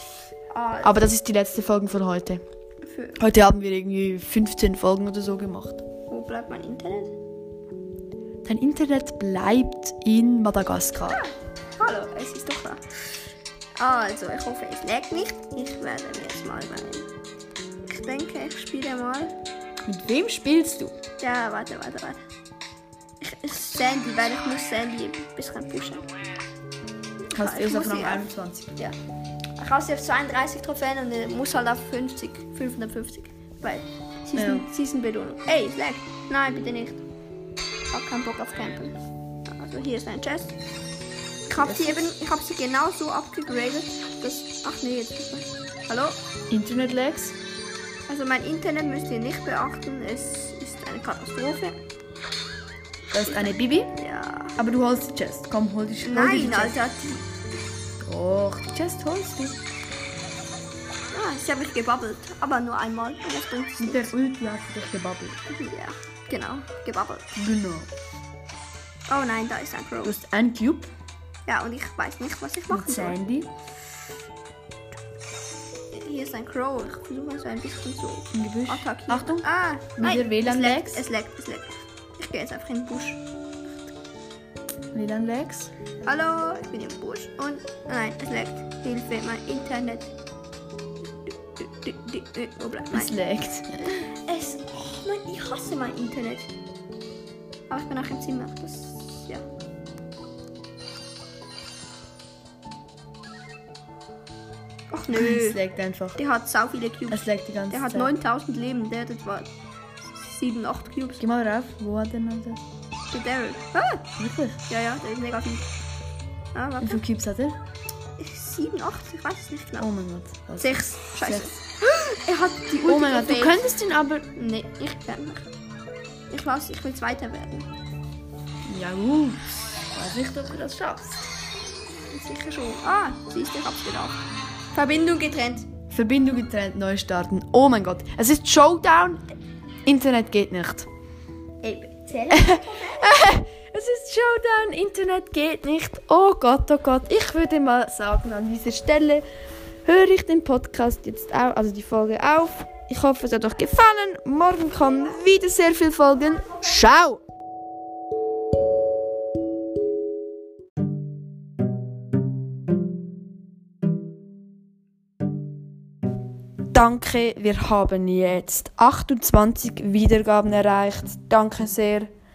Ah, Aber das ist die letzte Folge von heute. für, Heute haben wir irgendwie 15 Folgen oder so gemacht. wo bleibt mein Internet? Dein Internet bleibt in Madagaskar. Hallo, es ist doch da. Also, ich hoffe, es lag nicht. Ich werde mir jetzt mal meinen. Ich denke, ich spiele mal. Mit wem spielst du? Ja, warte, warte, warte. Ich, ich Sandy, weil ich muss Sandy ein bisschen pushen. Hast du Ich es auf muss Rang sie auf. 21? Ja. Ich habe sie auf 32 Trophäen und ich muss halt auf 50, 550. Weil Season, Ja. Season Belohnung. Ey, es lag. Nein, bitte nicht. Ich habe keinen Bock auf Campen. Also hier ist ein Chest. Ich habe sie eben, ich habe sie genau so abgegradet, dass. Ach nee, jetzt ist er- Hallo? Internet-Lags? Also mein Internet müsst ihr nicht beachten. Es ist eine Katastrophe. Da ist eine Bibi. Ja. Aber du holst die Chest. Komm, hol die, hol dir die Nein, Chest. Alter. Die, Doch, die Chest holst du. ah, ich habe mich gebabbelt. Aber nur einmal. Und das bringt's Mit nicht. der Ulti hast du dich gebabbelt. Ja, genau. Gebabbelt. Genau. Oh nein, da ist ein Pro. Du hast einen Cube Ja, und ich weiß nicht, was ich mit machen soll. Sandy. Hier ist ein Crow. Ich versuche mal so ein bisschen zu Im Gebüsch. attackieren. Achtung. Ah, nein. Wieder WLAN es leckt, lags. es leckt, es leckt. Ich gehe jetzt einfach in den Busch. WLAN Lags. Hallo, ich bin im Busch und... Nein, es leckt. Hilfe, mein Internet. Du, du, du, du, du, Wo bleibt mein... Es laggt. Es... Oh, mein, ich hasse mein Internet. Aber ich bin auch im Zimmer. Das... Ja. Ach Äh. nö. Es laggt einfach. Der hat sau viele Cubes. Es laggt die ganze Der hat Zeit. 9000 Leben, der hat etwa 7, 8 Cubes. Geh mal rauf. Wo hat denn er das? Der Daryl. Ah, Wirklich? ja, ja, der ist mega viel. Ah, Wie warte. viele Cubes hat er? 7, 8, ich weiß es nicht Also- Oh genau. mein Gott. Das- 6, scheiße. Sechs. Er hat die Ulti Oh mein Gott, du gefehlt. könntest ihn aber. Nee, ich kann nicht. Ich weiß, ich will Zweiter werden. Ja gut. Weiß nicht, ob du das schaffst. Sicher schon. Ah, siehst du, ich hab's gedacht. Verbindung getrennt. Verbindung getrennt, neu starten. Oh mein Gott. Es ist Showdown. Internet geht nicht. Ey, zähl. Es ist Showdown, Internet geht nicht. Oh Gott, oh Gott. Ich würde mal sagen, an dieser Stelle höre ich den Podcast jetzt auf, also die Folge auf. Ich hoffe, es hat euch gefallen. Morgen kommen wieder sehr viele Folgen. Ciao! Danke, wir haben jetzt 28 Wiedergaben erreicht. Danke sehr.